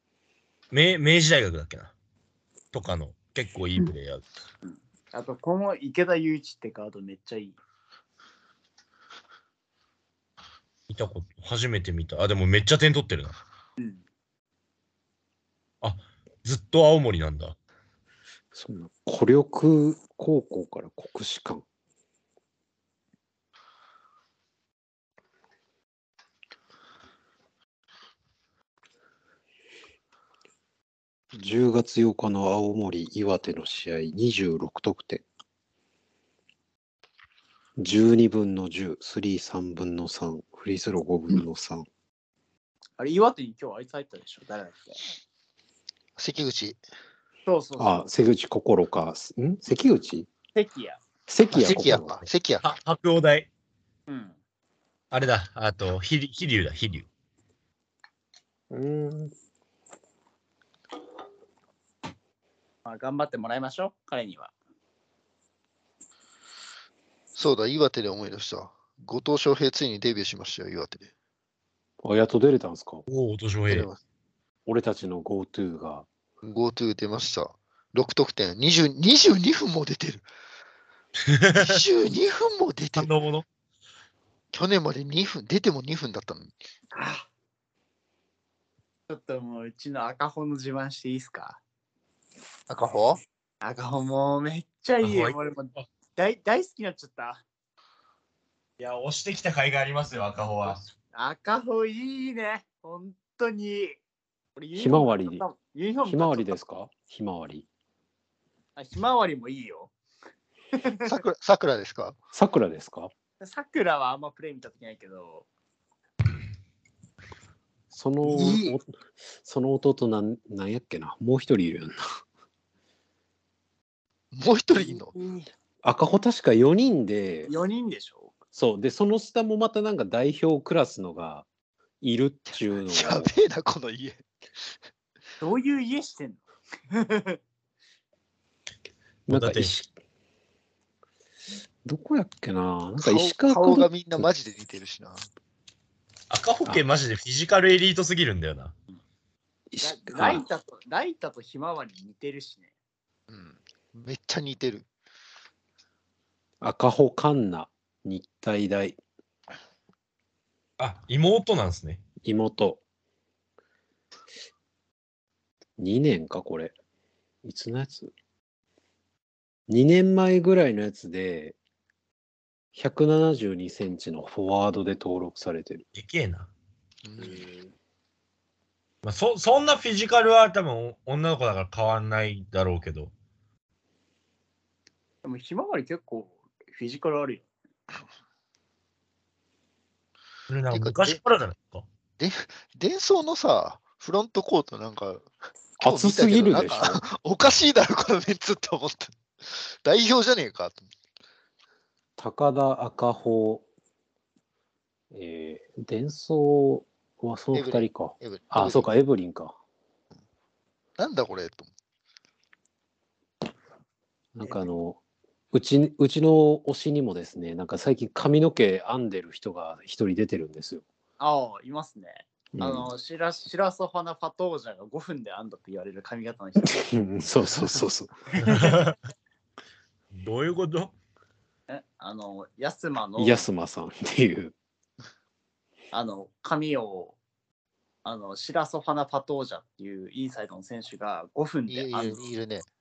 明明治大学だっけな。とかの結構いいプレイヤー。あと、この池田雄一ってカードめっちゃいい。見たこと、初めて見た。あ、でもめっちゃ点取ってるな。うん。ずっと青森なんだ。そんな古力高校から国士舘。10月8日の青森、岩手の試合26得点。12分の10、スリー3分の3、フリースロー5分の3。あれ、岩手に今日あいつ入ったでしょ誰だっけ関口。そうそうそあう、。関口心か。ん関口関谷。関関谷谷心かか。。関谷か。あ、白鴎大。うん。あれだ。あと、飛飛龍だ、飛龍。うん。まあ、頑張ってもらいましょう、彼には。そうだ、岩手で思い出した。後藤翔平ついにデビューしましたよ、岩手で。あやっと出れたんですかおお、年上。出えれます俺たちの GoTo が。 GoTo 出ました。6得点。20 22分も出てる。22分も出て感る。動もの去年まで2分、出ても2分だったのに。ちょっともう、うちの赤穂の自慢していいですか赤穂赤穂もうめっちゃいいよ。赤穂俺も大大好きになっちゃった。いや、押してきた甲斐がありますよ、赤穂は。赤穂いいね。本当に。俺ユニひフォまームわり買っ。たもん。ユニフォームひまわり買でっちゃすかひまわり。った。あひまわりもいいよ。さくらさくらですかさくらですかさくらはあんまプレイ見たときないけど、そのいいおその弟なんなんやっけなもう一人いるよな。もう一人いんの赤穂確か4人で、 4人でしょそう。で、その下もまたなんか代表クラスのがいるっちゅ うの やがべえな、この家。どういう家してんのなんだかって石、どこやっけななんか顔石川顔君がみんなマジで似てるしな。赤穂家マジでフィジカルエリートすぎるんだよな。石ラライあタと、ライタとひまわり似てるしね。うん。めっちゃ似てる。赤穂カンナ、日体大。あ、妹なんですね。妹。2年か、これ。いつのやつ ?2 年前ぐらいのやつで、172センチのフォワードで登録されてる。でけえな。うんまあ、そそんなフィジカルは多分女の子だから変わんないだろうけど。でもひまわり結構フィジカルあるよ。それなんかてか昔からじゃないですか。伝送のさ、フロントコートなんか、今日熱見たすぎけどるなんでしかおかしいだろ、このメンツって思った。代表じゃねえかと思って。ょ。高田赤穂。えー、伝送はその2人か。エブリンあ、そうか、。エブリンか。なんだこれと思ってなんかあの、うち、うちの推しにもですね、なんか最近髪の毛編んでる人が一人出てるんですよ。ああ、いますね。うんあの、しら、しらそはなファトージャが5分で編んだって言われる髪型の人。うん そうそうそうそう。 どういうことえあの、ヤスマの、安間さんっていう。あの、髪を、あの、しらそはなファトージャっていうインサイドの選手が5分で編んいるいるね。